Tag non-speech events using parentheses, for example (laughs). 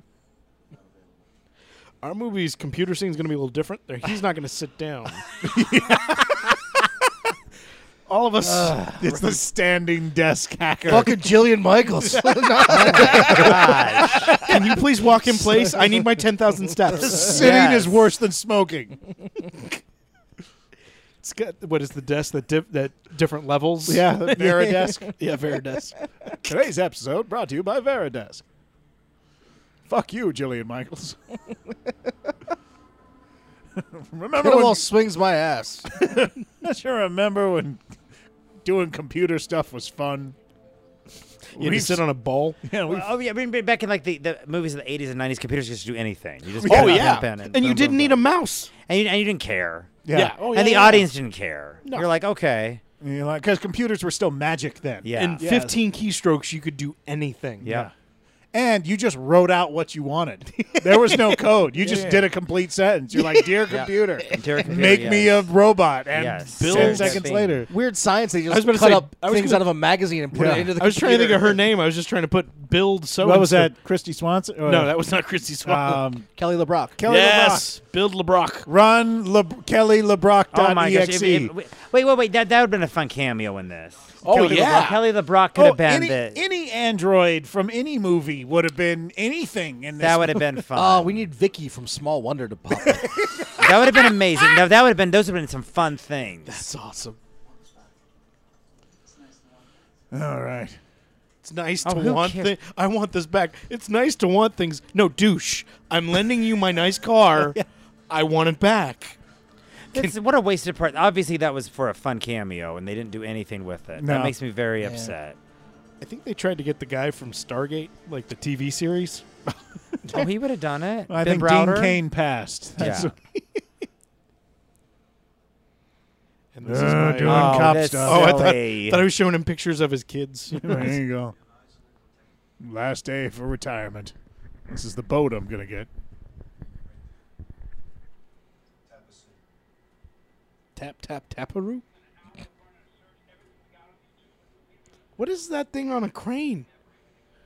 Our movie's computer scene's going to be a little different. There, he's not going to sit (laughs) down. (laughs) All of us. It's the standing desk hacker. Fucking Jillian (laughs) Michaels. Can you please walk in place? I need my 10,000 steps. Sitting Yes. is worse than (laughs) smoking. It's got, what is the desk that dif- that different levels? (laughs) Yeah, Veridesk. yeah, fair desk. Today's episode brought to you by Veridesk. Fuck you, Jillian Michaels. (laughs) remember It when, (laughs) all swings my ass. I sure remember when doing computer stuff was fun. You had to sit on a ball. Yeah, we Well, oh (laughs) yeah, I mean, back in like the, the movies of the '80s and '90s, computers just do anything. You just Oh, put a yeah. pen pen And you boom, didn't boom, need a boom. mouse. and you, and you didn't care. yeah. yeah. Oh, and the yeah, audience didn't care. No. You're like, okay, And you're like, because computers were still magic then. yeah, In 15 keystrokes, you could do anything. yeah. and you just wrote out what you wanted. There was no code. You just (laughs) yeah. did a complete sentence. You're like, "Dear computer, Dear computer, make me a yes. robot." And Yes. ten Build a seconds thing. later, Weird science. They just was about to cut say- up I was things gonna- out of a magazine and put Yeah. it into the. I was trying to think of her (laughs) computer. name. I was just trying to put build so. uh, what was that? Christy Swanson? No, that was not Christy Swan. um, Kelly LeBrock. Kelly LeBrock. yes, build LeBrock. Run Le- Kelly LeBrock. Oh my gosh! exe. if- if- wait, wait, wait! That that would have been a fun cameo in this. Oh Kelly yeah, LeBrock, Kelly LeBrock could Oh, have been any, the- any android from any movie would have been anything in this. That would have been fun. Oh, we need Vicky from Small Wonder to pop. up. that would have been Ah. amazing. No, that would have been. Those would have been some fun things. That's awesome. movie. (laughs) All right. It's nice Oh, to who want cares? things. I want this back. It's nice to want things. No, douche. I'm lending you my nice (laughs) car. I want it back. It's, what a wasted part. Obviously, that was for a fun cameo, and they didn't do anything with it. No. That makes me very upset. I think they tried to get the guy from Stargate, like the TV series. Oh, he would have done it. I ben think Browder. Dean Kane passed. (laughs) That's (laughs) Yeah. And this is Uh, my, doing Oh, cop that's stuff. oh, I silly. thought, thought I was showing him pictures of his (laughs) kids. there you go. Last day for retirement. This is the boat I'm gonna get. tap tap taparoo. What is that thing on a crane?